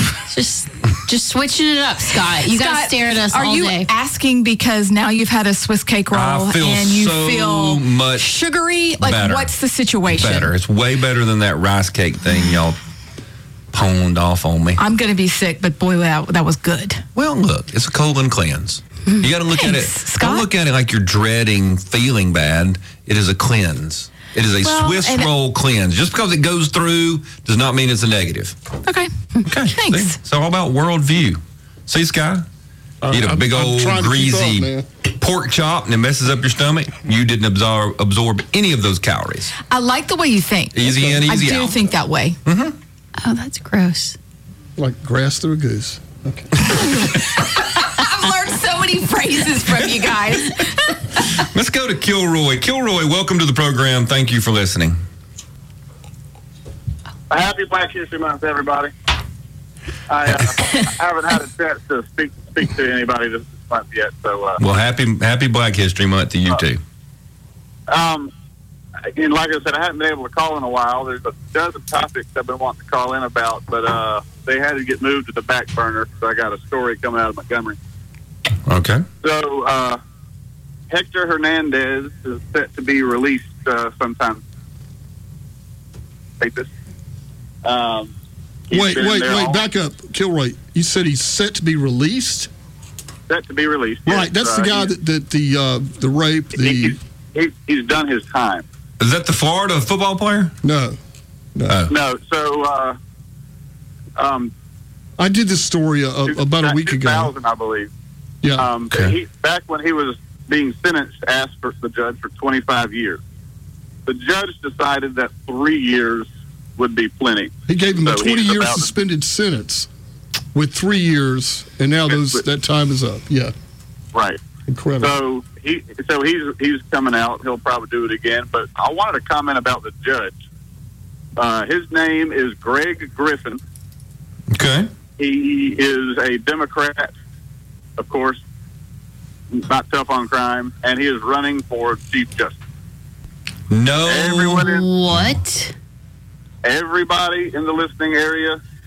Just, just switching it up, Scott. You got to stare at us Are all you day. asking because now you've had a Swiss cake roll I feel and you so feel much sugary? Like, better. what's the situation? Better. It's way better than that rice cake thing y'all pwned off on me. I'm going to be sick, but boy, that, that was good. Well, look, it's a colon cleanse. You got to look at it. Thanks, Don't Scott. look at it like you're dreading feeling bad. It is a cleanse. It is a Well, Swiss roll cleanse. Just because it goes through does not mean it's a negative. Okay. Okay. Thanks. See? It's all about worldview. See, Sky? Eat a I'm- big old trying to keep greasy up, pork chop and it messes up your stomach. You didn't absorb absorb any of those calories. I like the way you think. Easy in, easy I do out. think that way. Mm-hmm. oh, that's gross. Like grass through a goose. Okay. I've learned so many phrases from you guys. Let's go to Kilroy. Kilroy, welcome to the program. Thank you for listening. Happy Black History Month, everybody. I, uh, I haven't had a chance to speak speak to anybody this month yet, so uh, Well, happy Happy Black History Month to you too. um, and like I said, I haven't been able to call in a while. There's a dozen topics I've been wanting to call in about, but uh, they had to get moved to the back burner. So I got a story coming out of Montgomery. Okay. So uh, Hector Hernandez is set to be released uh, sometime. Take this. Um, Wait, wait, wait. all- Back up. Kilroy. You said he's set to be released. Set to be released. yes. Right. That's the Uh, guy that, that the uh, the rape. The he's, he, he's done his time. Is that the Florida football player? no, no. Oh. No, so uh, um, I did this story uh, about a week ago. 2000, I believe. Yeah. Um, Okay. he, back when he was being sentenced, asked for the judge for 25 years. The judge decided that three years would be plenty. he gave him a so 20 he's year about to- suspended sentence with three years, and now those that time is up. Yeah. Right. Incredible. So he, so he's he's coming out. He'll probably do it again. But I wanted to comment about the judge. Uh, his name is Greg Griffin. Okay. He is a Democrat, of course, not tough on crime, and he is running for Chief Justice. No. Everyone in, What? everybody in the listening area